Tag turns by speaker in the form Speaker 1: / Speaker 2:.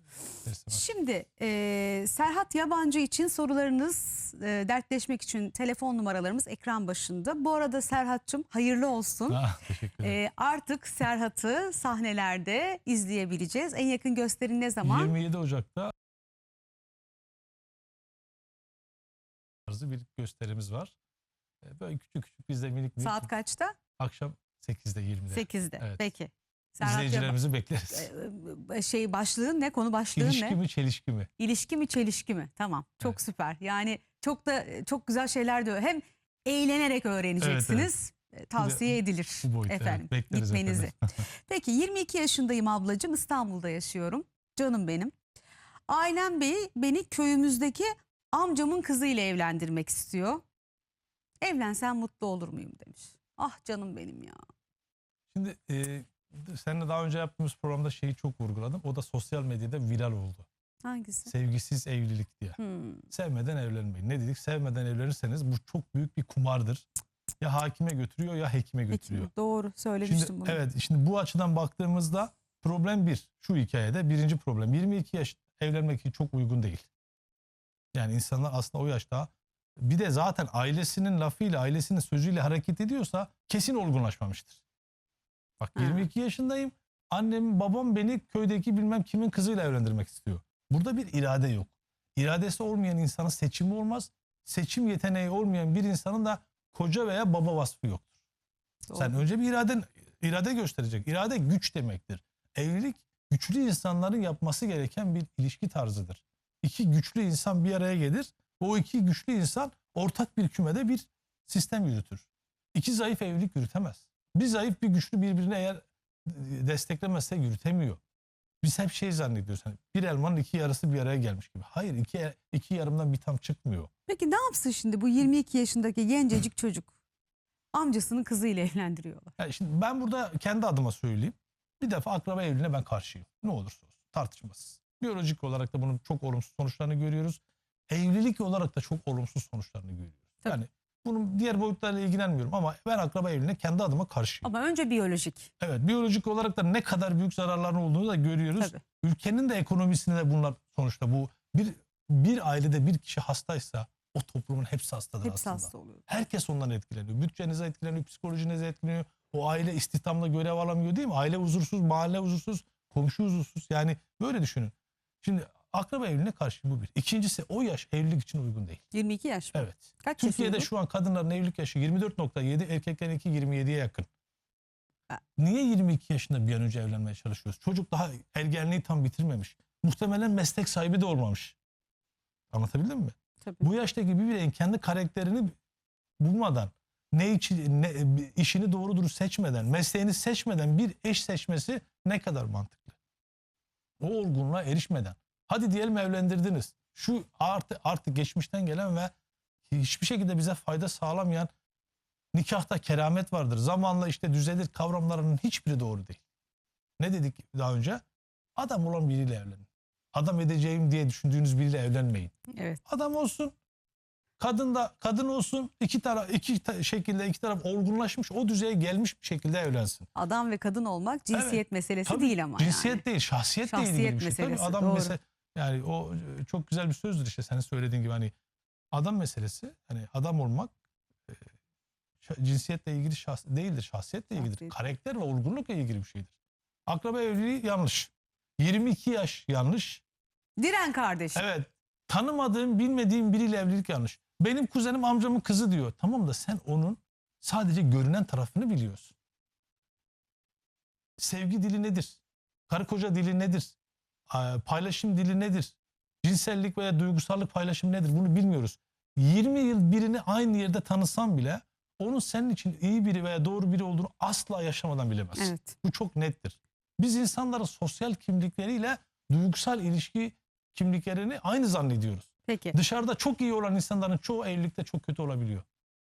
Speaker 1: Şimdi e, Serhat Yabancı için sorularınız e, dertleşmek için telefon numaralarımız ekran başında. Bu arada Serhat'cığım hayırlı olsun.
Speaker 2: Ah, teşekkür ederim.
Speaker 1: E, artık Serhat'ı sahnelerde izleyebileceğiz. En yakın gösteri ne zaman?
Speaker 2: 27 Ocak'ta tarzı bir gösterimiz var. E, Böyle küçük küçük bizde minik minik
Speaker 1: Saat kaçta?
Speaker 2: akşam 8'de 20'de.
Speaker 1: 8'de.
Speaker 2: Evet.
Speaker 1: Peki. Serhat.
Speaker 2: İzleyicilerimizi bekleriz.
Speaker 1: E, şey başlığın ne? Konu başlığın
Speaker 2: İlişki
Speaker 1: ne?
Speaker 2: mi çelişki mi?
Speaker 1: İlişki mi çelişki mi? Tamam. Çok
Speaker 2: Evet.
Speaker 1: süper. Yani çok da çok güzel şeyler diyor. Hem eğlenerek öğreneceksiniz. e, Tavsiye edilir
Speaker 2: Bu boyutta
Speaker 1: efendim.
Speaker 2: evet, bekleriz
Speaker 1: Gitmenizi.
Speaker 2: efendim.
Speaker 1: Peki 22 yaşındayım ablacığım İstanbul'da yaşıyorum. Canım benim. Ailem bey beni köyümüzdeki amcamın kızıyla evlendirmek istiyor. Evlensen mutlu olur muyum demiş. Ah canım benim ya.
Speaker 2: Şimdi e, seninle daha önce yaptığımız programda şeyi çok vurguladım. O da sosyal medyada viral oldu.
Speaker 1: Hangisi?
Speaker 2: Sevgisiz evlilik diye.
Speaker 1: Hmm.
Speaker 2: Sevmeden evlenmeyin. Ne dedik? Sevmeden evlenirseniz bu çok büyük bir kumardır. Ya hakime götürüyor ya hekime götürüyor.
Speaker 1: doğru söylemiştim
Speaker 2: Şimdi
Speaker 1: bunu.
Speaker 2: evet şimdi bu açıdan baktığımızda problem bir. Şu hikayede birinci problem 22 yaş evlenmek için çok uygun değil. Yani insanlar aslında o yaşta bir de zaten ailesinin lafıyla ailesinin sözüyle hareket ediyorsa kesin olgunlaşmamıştır. Bak
Speaker 1: Ha.
Speaker 2: 22 yaşındayım. Annem babam beni köydeki bilmem kimin kızıyla evlendirmek istiyor. Burada bir irade yok. İradesi olmayan insanın seçimi olmaz. Seçim yeteneği olmayan bir insanın da koca veya baba vasfı yoktur.
Speaker 1: Doğru.
Speaker 2: Sen önce bir iraden irade gösterecek. İrade güç demektir. Evlilik güçlü insanların yapması gereken bir ilişki tarzıdır. İki güçlü insan bir araya gelir. O iki güçlü insan ortak bir kümede bir sistem yürütür. İki zayıf evlilik yürütemez. Bir zayıf bir güçlü birbirini eğer e, desteklemezse yürütemiyor. Biz hep şey zannediyoruz. Hani bir elmanın iki yarısı bir araya gelmiş gibi. Hayır iki, iki yarımdan bir tam çıkmıyor.
Speaker 1: Peki ne yapsın şimdi bu 22 yaşındaki gencecik çocuk? Amcasının kızıyla evlendiriyorlar.
Speaker 2: Yani şimdi ben burada kendi adıma söyleyeyim. Bir defa akraba evliliğine ben karşıyım. Ne olursa olsun tartışmasız. Biyolojik olarak da bunun çok olumsuz sonuçlarını görüyoruz. Evlilik olarak da çok olumsuz sonuçlarını görüyoruz.
Speaker 1: Tabii.
Speaker 2: Yani bunun diğer boyutlarıyla ilgilenmiyorum ama ben akraba evliliğine kendi adıma karşıyım.
Speaker 1: Ama önce biyolojik.
Speaker 2: Evet biyolojik olarak da ne kadar büyük zararların olduğunu da görüyoruz.
Speaker 1: Tabii.
Speaker 2: Ülkenin de ekonomisinde de bunlar sonuçta bu bir bir ailede bir kişi hastaysa o toplumun hepsi hastadır
Speaker 1: Hepsi
Speaker 2: aslında.
Speaker 1: hasta oluyor.
Speaker 2: Herkes ondan etkileniyor. Bütçenize etkileniyor, psikolojinize etkileniyor. O aile istihdamda görev alamıyor değil mi? Aile huzursuz, mahalle huzursuz, komşu huzursuz. Yani böyle düşünün. Şimdi akraba evliliğine karşı bu bir. İkincisi o yaş evlilik için uygun değil.
Speaker 1: 22 yaş mı?
Speaker 2: Evet.
Speaker 1: Kaç
Speaker 2: Türkiye'de
Speaker 1: yaşında?
Speaker 2: şu an kadınların evlilik yaşı 24.7, erkeklerinki 27'ye yakın.
Speaker 1: Ha.
Speaker 2: Niye 22 yaşında bir an önce evlenmeye çalışıyoruz? Çocuk daha ergenliği tam bitirmemiş. Muhtemelen meslek sahibi de olmamış. Anlatabildim mi?
Speaker 1: Tabii.
Speaker 2: Bu yaştaki bir bireyin kendi karakterini bulmadan, ne, içi, ne işini doğru dürüst seçmeden, mesleğini seçmeden bir eş seçmesi ne kadar mantıklı? O olgunluğa erişmeden. Hadi diyelim evlendirdiniz. Şu artı, artık geçmişten gelen ve hiçbir şekilde bize fayda sağlamayan nikahta keramet vardır. Zamanla işte düzelir kavramlarının hiçbiri doğru değil. Ne dedik daha önce? Adam olan biriyle evlenin. Adam edeceğim diye düşündüğünüz biriyle evlenmeyin
Speaker 1: Evet.
Speaker 2: adam olsun. Kadın da kadın olsun. iki taraf iki ta- şekilde iki taraf olgunlaşmış, o düzeye gelmiş bir şekilde evlensin.
Speaker 1: Adam ve kadın olmak cinsiyet meselesi
Speaker 2: Tabii,
Speaker 1: değil ama
Speaker 2: Cinsiyet
Speaker 1: yani.
Speaker 2: değil,
Speaker 1: Şahsiyet
Speaker 2: bir şey. Tabii
Speaker 1: meselesi,
Speaker 2: adam
Speaker 1: doğru.
Speaker 2: mesela yani o e, çok güzel bir sözdür işte senin söylediğin gibi hani adam meselesi hani adam olmak e, cinsiyetle ilgili şahs değildir, şahsiyetle ilgilidir.
Speaker 1: Şahsiyet.
Speaker 2: Karakter ve olgunlukla ilgili bir şeydir. Akraba evliliği yanlış. 22 yaş yanlış.
Speaker 1: Diren kardeşim.
Speaker 2: Evet. Tanımadığım, bilmediğim biriyle evlilik yanlış. Benim kuzenim amcamın kızı diyor. Tamam da sen onun sadece görünen tarafını biliyorsun. Sevgi dili nedir? Karı koca dili nedir? Paylaşım dili nedir? Cinsellik veya duygusallık paylaşımı nedir? Bunu bilmiyoruz. 20 yıl birini aynı yerde tanısan bile onun senin için iyi biri veya doğru biri olduğunu asla yaşamadan bilemezsin.
Speaker 1: Evet.
Speaker 2: Bu çok nettir. Biz insanların sosyal kimlikleriyle duygusal ilişki kimliklerini aynı zannediyoruz.
Speaker 1: Peki.
Speaker 2: Dışarıda çok iyi olan insanların çoğu evlilikte çok kötü olabiliyor.